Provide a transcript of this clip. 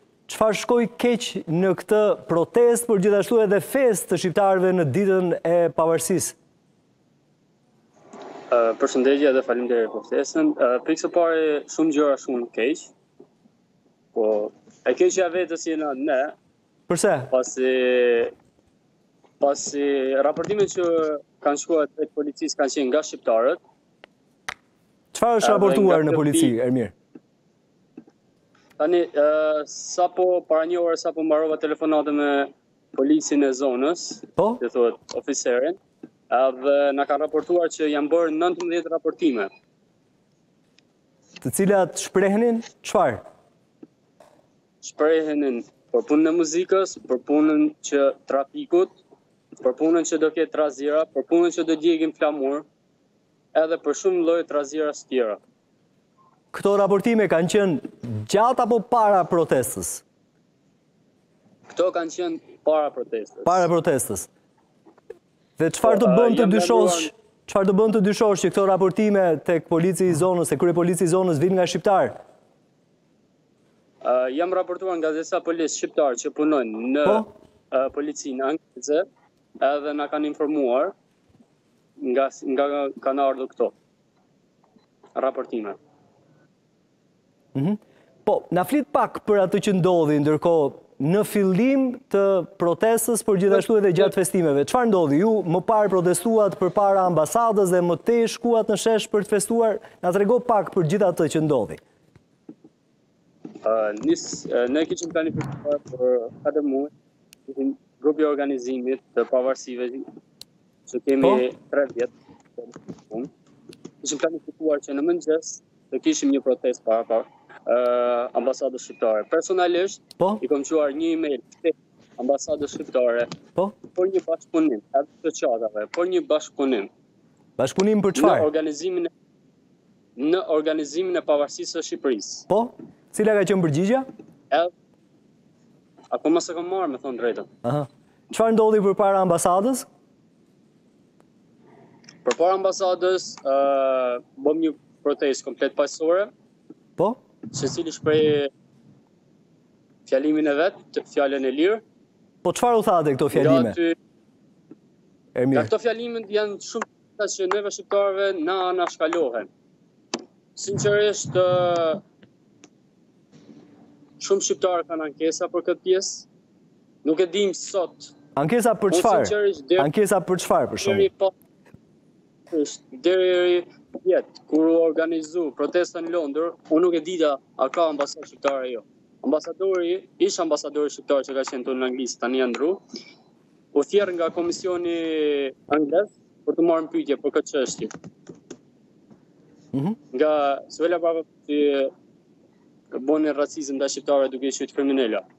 çfarë shkoi keq në këtë protestë, por gjithashtu edhe festë të shqiptarëve në ditën e pavarësisë? Përshëndetje edhe faleminderit për ftesën. Pikësëpari, shumë gjëra shkuan keq. Po, e keqja vetes jena ne. Përse? Pasi, pasi raportimet që kanë shkuar te policia kanë qenë nga shqiptarët. Çfarë është raportuar në polici, Ermir? Tani, sa po para një orë, sa po mbarova telefonatën me policin e zonës, po? që thuhet, oficerin, edhe na ka raportuar që janë bërë 19 raportime. Të cilat shprehnin, çfarë? Shprehnin për punën e muzikës, për punën që trafikut, për punën që do ketë trazira, për punën që do djegim flamur, edhe për shumë lloj trazira të tjera. Këto raportime kanë qenë gjatë apo para protestës? Këto kanë qenë para protestës. Para protestës. Dhe çfarë të po bën të dyshosh, çfarë të bën të dyshosh që këto raportime tek polici i zonës, tek kryepolici i zonës vijnë nga shqiptarë? Uh, janë raportuar nga disa policë shqiptarë që punojnë në po? uh, policinë angleze, edhe na kanë informuar nga nga kanë ardhur këto raportime. Mhm. Po, na flit pak për atë që ndodhi ndërkohë në fillim të protestës, por gjithashtu edhe gjatë festimeve. Çfarë ndodhi? Ju më parë protestuat përpara ambasadës dhe më tej shkuat në shesh për të festuar. Na trego pak për gjithë atë që ndodhi. Uh, nis, uh, ne kishim planifikuar për katër muaj, kishim grupi i organizimit të pavarësive që kemi po? tre vjet të punës. Kishim planifikuar që në mëngjes të kishim një protestë para pa, uh, ambasadës shqiptare. Personalisht, po? i kom çuar një e-mail të ambasadës shqiptare po? për një bashkëpunim, edhe shoqatave, për një bashkëpunim. Bashkëpunim për çfarë? Në organizimin e në organizimin e pavarësisë së Shqipërisë. Po, cila ka qenë përgjigja? Edhe akoma s'e kam marrë, me thonë të drejtën. Aha. Çfarë ndodhi përpara ambasadës? Përpara ambasadës, uh, bëmë një protestë komplet paqësore. Po? Secili shprehi fjalimin e vet, fjalën e lirë. Po çfarë u tha te këto fjalime? Ermir. Nga këto fjalime janë shumë Ata që neve shqiptarëve na na shkallohen. Sinqerisht shumë shqiptarë kanë ankesa për këtë pjesë. Nuk e dim sot. Ankesa për çfarë? Ankesa për çfarë për shkak? Po, deri vjet kur u organizu protesta në Londër, unë nuk e dita a ka ambasadë shqiptare a jo. Ambasadori, ish ambasadori shqiptar që ka qenë në Angli, tani janë ndru, u thirr nga komisioni anglez për t'u marrë në pyetje për këtë çështje. Mm -hmm. Nga Suella Braverman ti bën racizëm ndaj shqiptarëve duke qujt kriminela.